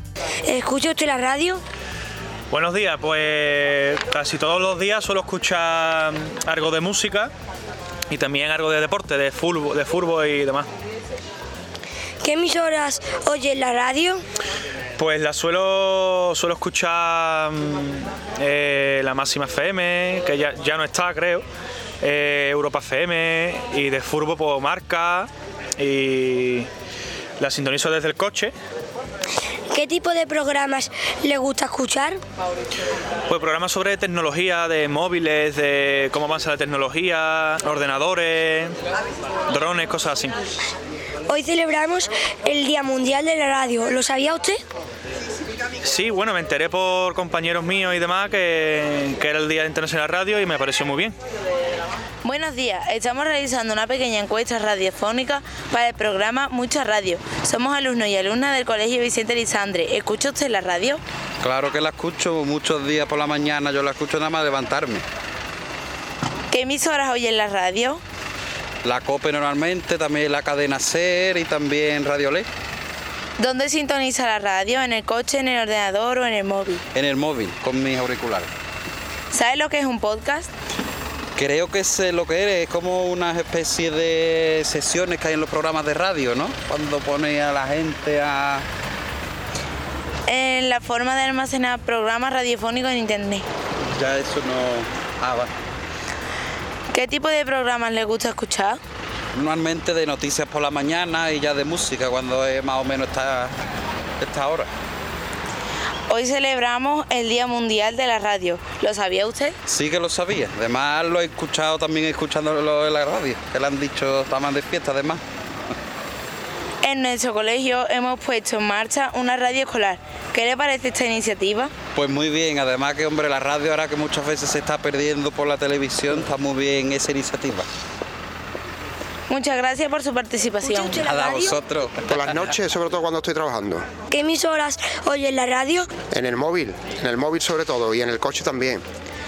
¿Escucha usted la radio? Buenos días, pues casi todos los días suelo escuchar algo de música y también algo de deporte, de fútbol, de fútbol y demás. ¿Qué emisoras oye la radio? Pues la suelo suelo escuchar mm, eh, la máxima FM, que ya, ya no está, creo, eh, Europa FM y de fútbol por marca y la sintonizo desde el coche. ¿Qué tipo de programas le gusta escuchar? Pues programas sobre tecnología, de móviles, de cómo avanza la tecnología, ordenadores, drones, cosas así. Hoy celebramos el Día Mundial de la Radio. ¿Lo sabía usted? Sí, bueno, me enteré por compañeros míos y demás que, que era el Día Internacional Radio y me pareció muy bien. Buenos días, estamos realizando una pequeña encuesta radiofónica para el programa Mucha Radio. Somos alumnos y alumnas del Colegio Vicente Lisandre. ¿Escucha usted la radio? Claro que la escucho muchos días por la mañana, yo la escucho nada más levantarme. ¿Qué emisoras oye en la radio? La COPE normalmente, también la cadena SER y también Radio Le ¿Dónde sintoniza la radio? ¿En el coche, en el ordenador o en el móvil? en el móvil con mis auriculares. ¿Sabes lo que es un podcast? Creo que sé lo que eres, es como unas especies de sesiones que hay en los programas de radio, ¿no? Cuando pone a la gente a... En la forma de almacenar programas radiofónicos en internet. Ya eso no... Ah, va. ¿Qué tipo de programas le gusta escuchar? Normalmente de noticias por la mañana y ya de música cuando es más o menos esta, esta hora. Hoy celebramos el Día Mundial de la Radio. ¿Lo sabía usted? Sí que lo sabía. Además lo he escuchado también escuchándolo en la radio. Que le han dicho, estaban de fiesta además. En nuestro colegio hemos puesto en marcha una radio escolar. ¿Qué le parece esta iniciativa? Pues muy bien, además que hombre, la radio ahora que muchas veces se está perdiendo por la televisión, está muy bien esa iniciativa. Muchas gracias por su participación. A vosotros. Por las noches, sobre todo cuando estoy trabajando. ¿Qué emisoras oye en la radio? En el móvil, en el móvil sobre todo y en el coche también.